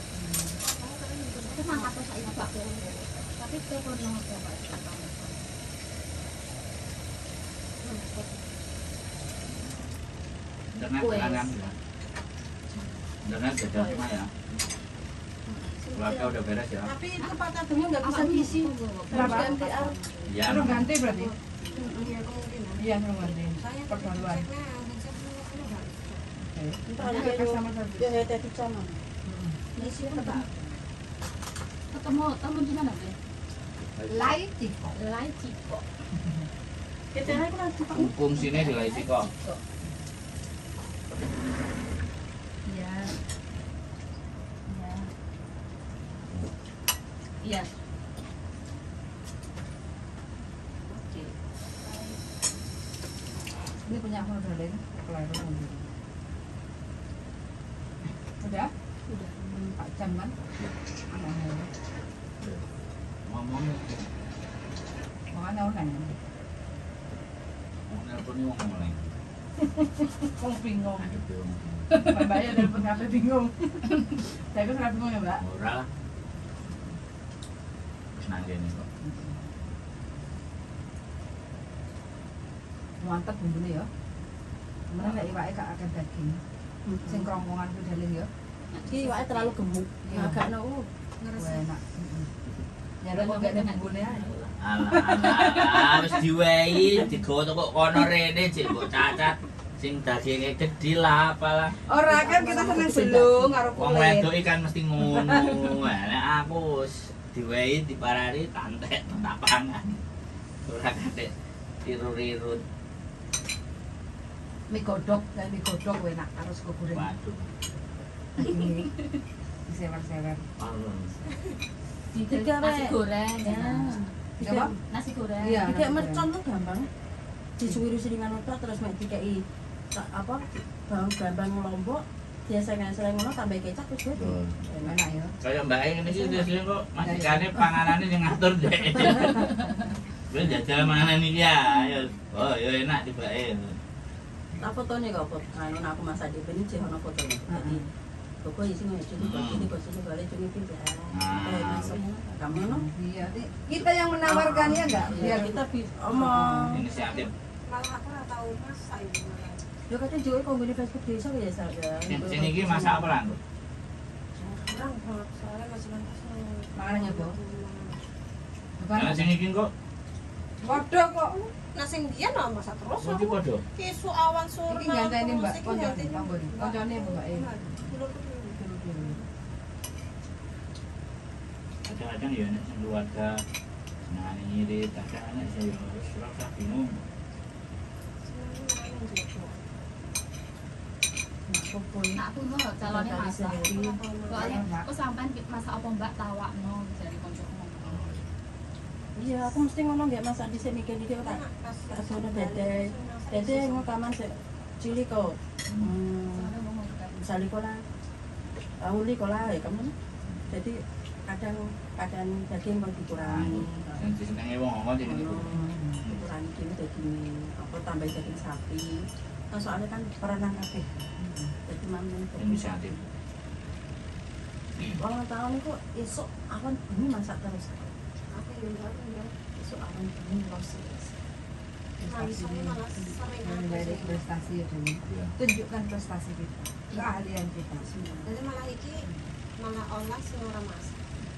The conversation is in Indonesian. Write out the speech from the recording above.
Saya pak. Tapi saya Dengan dengan ya. Dengan jajan cuma ya. Keluarga udah beres ya. Tapi itu Pak Tagungnya nggak bisa diisi. Berapa? Harus MTR. Iya. Suruh ganti berarti? Iya, kemungkinan. Iya, suruh ganti. Saya Perbaruan. Ya ya. Ngisi apa? Ketemu temen di mana deh? Lai Ciko. Lain Ciko. Kita naik kan Pak. Hukum sini di Laisi kok. Iya. Iya. Iya. Oke. Ini punya aku darling. Kelahiran sendiri. Udah? Udah. Empat jam kan? Aneh. Ngomong Makanya online. mau nelpon ini ngomong mulai. Kok bingung. Mbak ya telepon kafe bingung. Saya serap bingung ya mbak. Ora kene kok. Mantep bumbunya ya. Mana nek iwake gak akan daging. Sing kerongkongan ku darling ya. Iki wae terlalu gemuk. Iya. Agak no. uh, Wah, enak. Ya lho kok gak bumbune ae. Wis diwehi, digowo kok kono rene cek kok cacat. Sing daginge gedhi lah apalah. Ora kan kita seneng belung karo Wong kulit. wedok ikan mesti ngono. Nek aku wis diwehi diparani tantek tak pangan. Ora kate tiru-rirut. Mie godok, kayak mie godok enak karo sego goreng. Waduh. Disewer-sewer. Halus. Tiga, nasi goreng ya. Coba? Nasi goreng. Iya. Tidak mercon tuh gampang. Disuwiri siringan otot terus mek ta- apa bawang gambang lombok biasanya selain ngono tambah kecap terus wis. Betul. Enak ya. Kaya Mbak E ngene iki biasanya kok majikane panganane sing ngatur dek. Gue jajal manganan iki ya. Oh, ya enak di Mbak E. Tak fotone kok foto anu aku masa di ini sih ono fotone. Jadi Koko isi nggak cuma kok ini sini balik cuma pindah. Kamu no? Iya, kita yang menawarkannya enggak? Biar kita omong. Inisiatif. Malah aku nggak tahu masak ini. Yo katanya juga kok gini Facebook desa ya iki masak apa lan? Kurang soalnya masih mantas Makanya. Nah, iki kok Waduh kok. Nah, sing dia no masak terus padha. Kisu awan sore. Iki Mbak. Koncone. Koncone, Mbak. Kadang-kadang ya nek keluarga senengane nyirit, kadang nek saya ya wis ora bingung. kumpul. Aku mau calonnya masa. Soalnya aku sampai masa apa mbak tawa no jadi. Iya, aku mesti ngono gak masak di sini kan dia tak tak sono dede. Dede mau kaman sih cili kok. Hmm. Sali kola. lah. Tahu li kok lah ya kamu. Jadi kadang kadang daging mau dikurangi. Jadi hmm, nengi wong ngomong jadi hmm, dikurangi. Dikurangi daging apa tambah daging sapi. Nah, soalnya kan peranan kabeh. Jadi mantan Inisiatif. Orang tahun itu esok awan ini masak terus. Aku ingin tahu ya. Esok awan ini terus. Misalnya malah sering Yang dari prestasi ya dulu. Iya. Tunjukkan prestasi kita, keahlian kita. Jadi malah iki malah olah sing ora masak.